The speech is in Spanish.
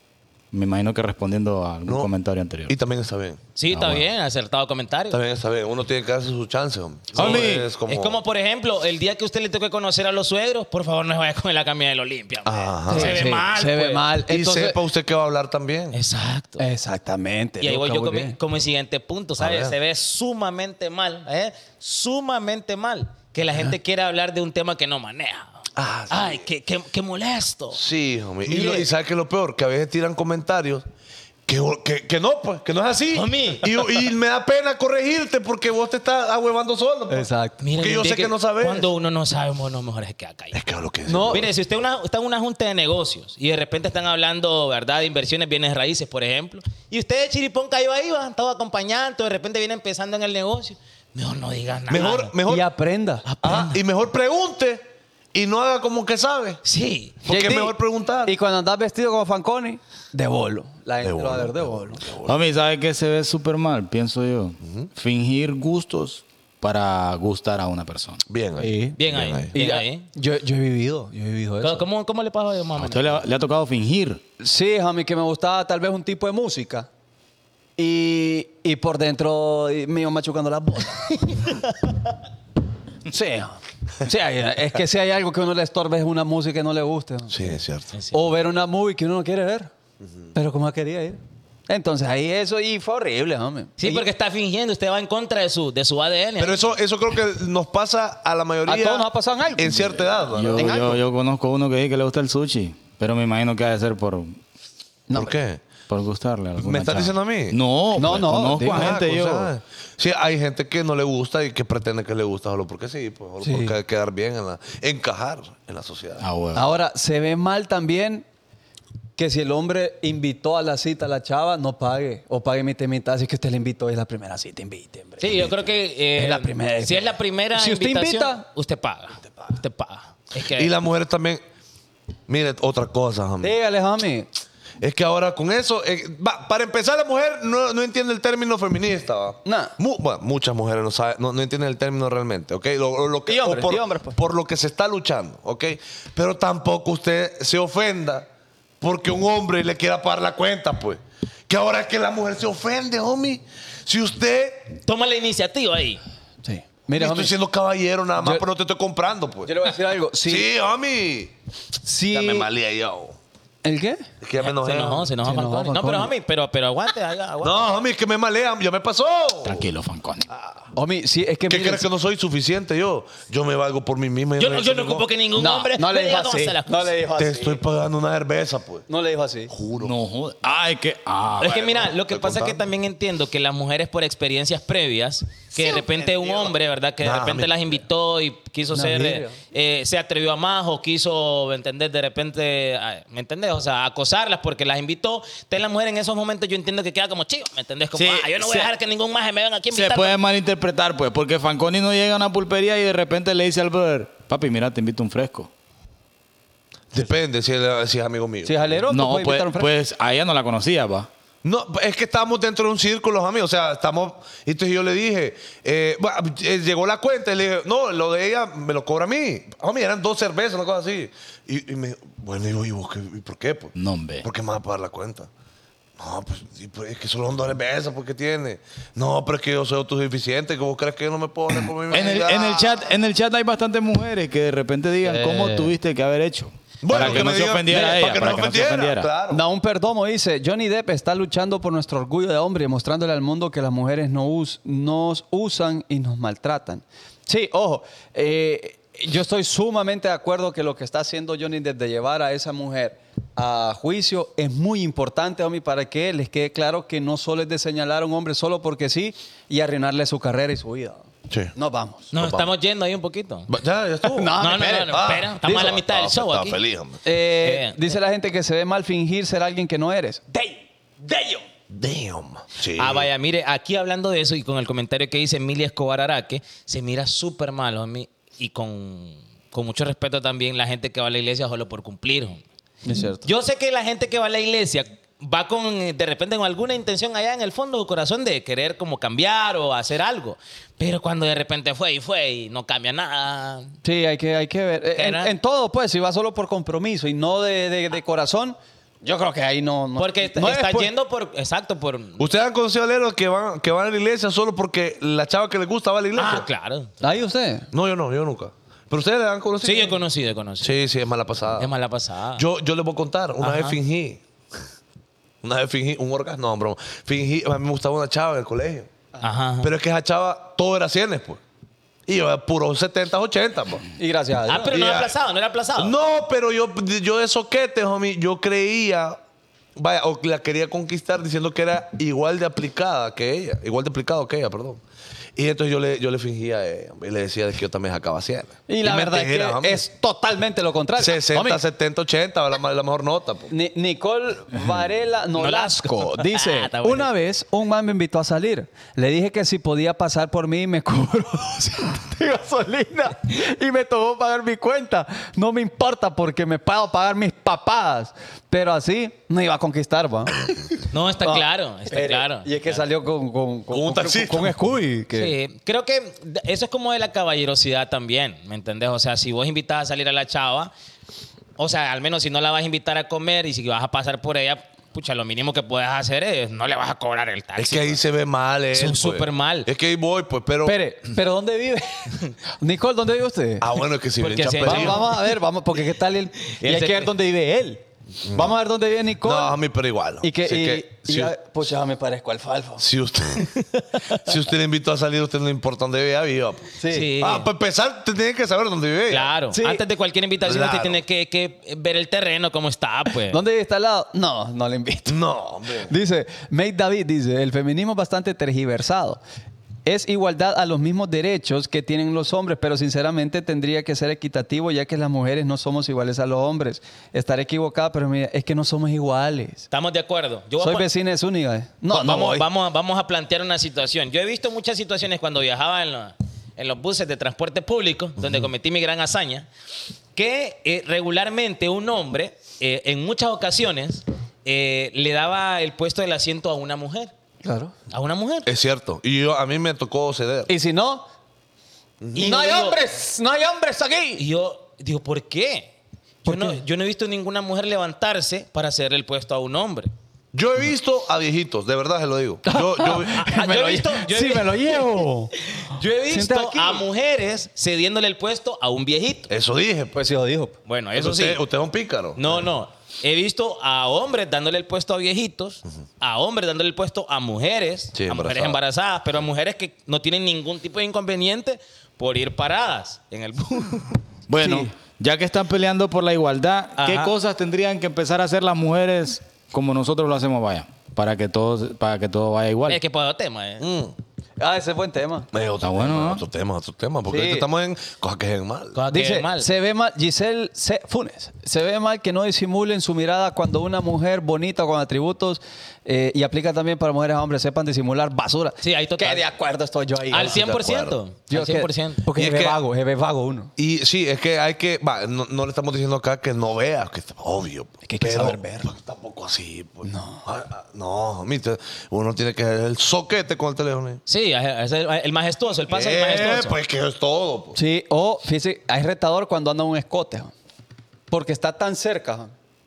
Me imagino que respondiendo a algún No. comentario anterior. Y también está bien. Sí, está bien, acertado comentario. También está bien. Uno tiene que darse su chance, hombre. No es, como... por ejemplo, el día que usted le toque conocer a los suegros, por favor no se vaya con la camisa del Olimpia. hombre. Ajá. Se ve Ah, Sí, mal. Se ve pues. mal. Y Entonces- sepa usted que va a hablar también. Exacto. Exactamente. y ahí voy Luca, yo muy con mi- bien. como el siguiente punto, ver. ¿sabes? Se ve sumamente mal, ¿eh? Sumamente mal que la gente quiera hablar de un tema que no maneja. Ah, sí. Ay, qué, qué- qué molesto. Sí, homie. Y, Mire. lo- y sabes que lo peor, que a veces tiran comentarios que, que- que no, pues, que no es así. Homie. Y, y me da pena corregirte porque vos te estás ahuevando solo. pues. Exacto. Mire, Porque yo mire sé que no sabes. Cuando uno no sabe, uno mejor es que acá. Es que lo que No, Mire, si usted una- está en una junta de negocios y de repente están hablando, ¿verdad?, de inversiones, bienes raíces, por ejemplo, y usted de chiripón cayó ahí, va, estaba acompañando, de repente viene empezando en el negocio, mejor no digas nada. Mejor, mejor. Y aprenda. Ah, Ajá, y mejor pregunte y no haga como que sabe. Sí. Porque JT, es mejor preguntar. Y cuando andás vestido como Fanconi, de bolo. La gente lo va a ver de bolo. Homie, ¿sabe qué se ve súper mal? Pienso yo. Fingir gustos para gustar a una persona. Bien. Sí. Bien ahí, Y bien ya- ahí. Yo, yo he vivido, yo he vivido eso. ¿Cómo, cómo le pasó a A mamá? usted le, ha- le ha tocado fingir. Sí, a mí que me gustaba tal vez un tipo de música. Y, y por dentro y me iba machucando las bolas. sí, homie. sí, hay- es que si hay algo que uno le estorbe es una música que no le guste. homie. Sí, es cierto. O ver una movie que uno no quiere ver. Pero como quería ir. Entonces ahí eso y fue horrible, hombre. Sí, porque está fingiendo, usted va en contra de su, de su ADN. Pero eso, eso creo que nos pasa a la mayoría. A todos nos ha pasado en algo. En cierta edad. ¿no? Yo, En yo- algo. yo conozco uno que dice que le gusta el sushi, pero me imagino que ha de ser por, ¿Por qué? por gustarle. a alguna ¿Me estás chava. diciendo a mí? No, No, pues, no, Conozco digo, a Ah, gente yo. cosas. Sí, hay gente que no le gusta y que pretende que le gusta solo porque sí, pues, solo porque quedar bien en la, encajar en la sociedad. Ah, huevo. Ahora, se ve mal también que si el hombre invitó a la cita a la chava, no pague. O pague mitad y mitad. Si es que usted le invitó, es la primera cita, invite, hombre. Sí, yo creo que eh, Es la primera. si es la primera Si usted invitación, invita- usted paga. Usted paga. Es que y las mujeres también. Mire, otra cosa, homie. Dígale, homie. Es que ahora con eso, eh, va, para empezar, la mujer no, no entiende el término feminista. ¿va? Nah. Mu- bueno, muchas mujeres no, saben, no, no entienden el término realmente, ¿ok? Lo- lo- lo que- Y hombres, o por, y hombres, pues. por lo que se está luchando, ¿ok? Pero tampoco usted se ofenda porque un hombre le quiera pagar la cuenta, pues. Que ahora es que la mujer se ofende, homie. Si usted. toma la iniciativa ahí. Sí. Mire, estoy homie. siendo caballero nada más, Yo- pero no te estoy comprando, pues. Yo le voy a decir algo. Sí. Sí, homie. sí. Ya me malía yo. ¿El qué? Es que ya me se enojé. enojó, se enojó Se enojó Falcone. No, pero Falcone. mami, pero, pero aguante, haga- aguante. No, homie, es que me malea. Ya me pasó. Tranquilo, Fanconi. Homie, sí, es que. ¿Qué miren, crees que no soy suficiente yo? Yo me valgo por mí mismo. Yo no, yo no ocupo que ningún No, hombre no le me dijo diga dónde así. hacer las No cosas. le dijo Te así. estoy pagando una cerveza, pues. No le dijo así. Juro. No jodas. Ay, que. Ah, es que mira, lo que estoy pasa es que contando. también entiendo que las mujeres por experiencias previas, que de repente un hombre, ¿verdad? Que de Nah, repente mi- las invitó y quiso ser, eh, mira. eh, se atrevió a más o quiso, ¿me entendés? De repente, ay, ¿me entendés? O sea, acosarlas porque las invitó. Entonces la mujer en esos momentos yo entiendo que queda como chivo, ¿me entendés? Como, Sí, ah, yo no voy se- a dejar que ningún maje me venga aquí a se invitar. puede malinterpretar, pues, porque Fanconi no llega a una pulpería y de repente le dice al brother, papi, mira, te invito un fresco. Depende si es, si es amigo mío. Si es alero, tú No, puedes pues, invitar a un fre- pues a ella no la conocía, va. No, es que estamos dentro de un círculo, los amigos. O sea, estamos. y Entonces yo le dije, eh, bueno, eh, llegó la cuenta y le dije, no, lo de ella me lo cobra a mí. Homie, eran dos cervezas, una cosa así. Y, y me dijo, bueno, digo, ¿y vos qué, y por qué? Pues? No, hombre. ¿Por qué me vas a pagar la cuenta? No, pues, y, pues, es que solo son dos cervezas, ¿por qué tiene? No, pero es que yo soy autosuficiente, que vos crees que yo no me puedo poner por mí En el, misma? en el chat, en el chat hay bastantes mujeres que de repente digan cómo tuviste que haber hecho. Bueno, para que, que no me se digan- ofendiera para ella. que no Para que no se ofendiera, ofendiera. claro. Naun Perdomo dice, Johnny Depp está luchando por nuestro orgullo de hombre y mostrándole al mundo que las mujeres no us- nos usan y nos maltratan. Sí, ojo, eh, yo estoy sumamente de acuerdo que lo que está haciendo Johnny Depp de llevar a esa mujer a juicio es muy importante, homie, para que les quede claro que no solo es de señalar a un hombre solo porque sí y arruinarle su carrera y su vida. Sí. Nos vamos. Nos estamos yendo ahí un poquito. Va- Ya, ya estuvo. No, no, no, no, espera. Estamos a la mitad del show Estaba aquí. pues, feliz, hombre. Eh, Eh. dice la gente que se ve mal fingir ser alguien que no eres. Damn. Sí. Ah, vaya, mire, aquí hablando de eso y con el comentario que dice Emilia Escobar Araque, se mira súper malo a mí y con, con mucho respeto también la gente que va a la iglesia solo por cumplir. hombre. Es cierto. Yo sé que la gente que va a la iglesia va con, eh, de repente, con alguna intención allá en el fondo de su corazón de querer como cambiar o hacer algo. Pero cuando de repente fue y fue y no cambia nada. Sí, hay que, hay que ver. Eh, En, Era- en todo, pues, si va solo por compromiso y no de, de- de corazón, yo creo que ahí no. no- Porque no es está por- yendo por, exacto, por... ¿Ustedes han conocido aleros que van, que van a la iglesia solo porque la chava que les gusta va a la iglesia? Ah, claro. Ahí usted. No, yo no, yo nunca. Pero ustedes le han conocido. Sí, yo he conocido, he conocido. Sí, sí, es mala pasada. Es mala pasada. Yo, yo les voy a contar. Una Ajá. vez fingí. Una vez fingí un orgasmo. No, broma. Fingí. A mí me gustaba una chava en el colegio. Ajá. ajá. Pero es que esa chava todo era cienes, pues. Y yo era puro 70, 80, pues. Y gracias a Dios. ah, pero no Ya. era aplazado, no era aplazado. No, pero yo, yo de soquete, homie, yo creía, vaya, o la quería conquistar diciendo que era igual de aplicada que ella, igual de aplicado que ella, perdón. Y entonces yo le, yo le fingía a ella, homie, y le decía que yo también acababa haciendo. y la verdad es que es totalmente lo contrario. 60, Homie, 70, 80, la, ma- la mejor nota. pues. po. Ni- Nicole Varela Nolasco Nolasco. dice: Ah, está bueno. Una vez un man me invitó a salir. Le dije que si podía pasar por mí y me cobró 200 de gasolina y me tocó pagar mi cuenta. No me importa porque me pago pagar mis papadas. Pero así no iba a conquistar, va. No, está Ah, claro, está pero- claro. Y es que salió con, con, Con un taxista. Con, Scooby. que- Sí, creo que eso es como de la caballerosidad también, ¿me entendés? O sea, si vos invitás a salir a la chava, o sea, al menos si no la vas a invitar a comer y si vas a pasar por ella, pucha, lo mínimo que puedes hacer es no le vas a cobrar el taxi. Es que ahí se ve mal, eh. Son súper mal. Es que ahí voy, pues, pero. Espere, pero ¿dónde vive? Nicole, ¿dónde vive usted? Ah, bueno, es que si Porque bien se- Va- chaperío. sí. vamos a ver, vamos, porque qué tal el. Y Él hay se- que ver dónde vive él. Vamos a ver dónde vive Nicole. Mm. No, a mí, pero igual. y que. Si y, es y si- ya- pues ya me parezco alfalfa. Si usted, si usted le invitó a salir, usted no le importa dónde viva, viva. po. Sí. Sí. Ah, para empezar, usted tiene que saber dónde vive. Claro, Sí. antes de cualquier invitación Claro. usted tiene que, que ver el terreno, cómo está, pues. ¿Dónde vive está al lado? No, no le invito. No, hombre. Dice, Mate David dice, el feminismo es bastante tergiversado. Es igualdad a los mismos derechos que tienen los hombres, pero sinceramente tendría que ser equitativo ya que las mujeres no somos iguales a los hombres. Estaré equivocada, pero mira, es que no somos iguales. ¿Estamos de acuerdo? Yo voy a Soy pon- vecina de Zúñiga. eh. No, Va- no vamos, voy. vamos, a- vamos a plantear una situación. Yo he visto muchas situaciones cuando viajaba en, la- en los buses de transporte público, donde cometí mi gran hazaña, que eh, regularmente un hombre, eh, en muchas ocasiones, eh, le daba el puesto del asiento a una mujer. Claro. A una mujer. Eh, Es cierto. Y yo, a mí me tocó ceder. Y si no, Y no yo hay digo- hombres, no hay hombres aquí. Y yo digo, ¿por qué? ¿Por yo, No, qué? yo no he visto ninguna mujer levantarse para hacerle el puesto a un hombre. Yo he visto a viejitos, de verdad se lo digo. Yo, yo, Ah, yo he visto- yo he sí, vi- me lo llevo. Yo he Siéntate visto aquí. a mujeres cediéndole el puesto a un viejito. eso dije. pues. Pues sí, lo dijo. Bueno, eso sí. usted, Usted es un pícaro. No, no. He visto a hombres dándole el puesto a viejitos, a hombres dándole el puesto a mujeres, Sí, a mujeres embarazadas. embarazadas, pero a mujeres que no tienen ningún tipo de inconveniente por ir paradas en el bus. Bueno, Sí. ya que están peleando por la igualdad, ¿qué Ajá. cosas tendrían que empezar a hacer las mujeres como nosotros lo hacemos, vaya? Para que todo, para que todo vaya igual. es que para tema, ¿eh? Ah, ese es buen tema. Es otro Está tema, bueno, ¿no? otro tema, otro tema. Porque Sí. ahorita estamos en cosas que es mal. Cosa que Dice, es mal. se ve mal, Giselle C- Funes, se ve mal que no disimulen su mirada cuando una mujer bonita con atributos, eh, y aplica también para mujeres a hombres, sepan disimular basura. Sí, ahí total. Que de acuerdo estoy yo ahí. al Yo 100%. que- Al 100%. porque Y es es que- vago, es vago uno. Y sí, es que hay que. va, no, no le estamos diciendo acá que no veas, que está- obvio. Es que hay que pero, saber ver. pues, Tampoco así. pues. Ah, ah, no, mire, uno tiene que el soquete con el teléfono. ahí. Sí, es el, el majestuoso, el pase del Eh, majestuoso. Pues que es todo. pues. Sí, o fíjese, es retador cuando anda un escote, ¿no? porque está tan cerca. ¿no?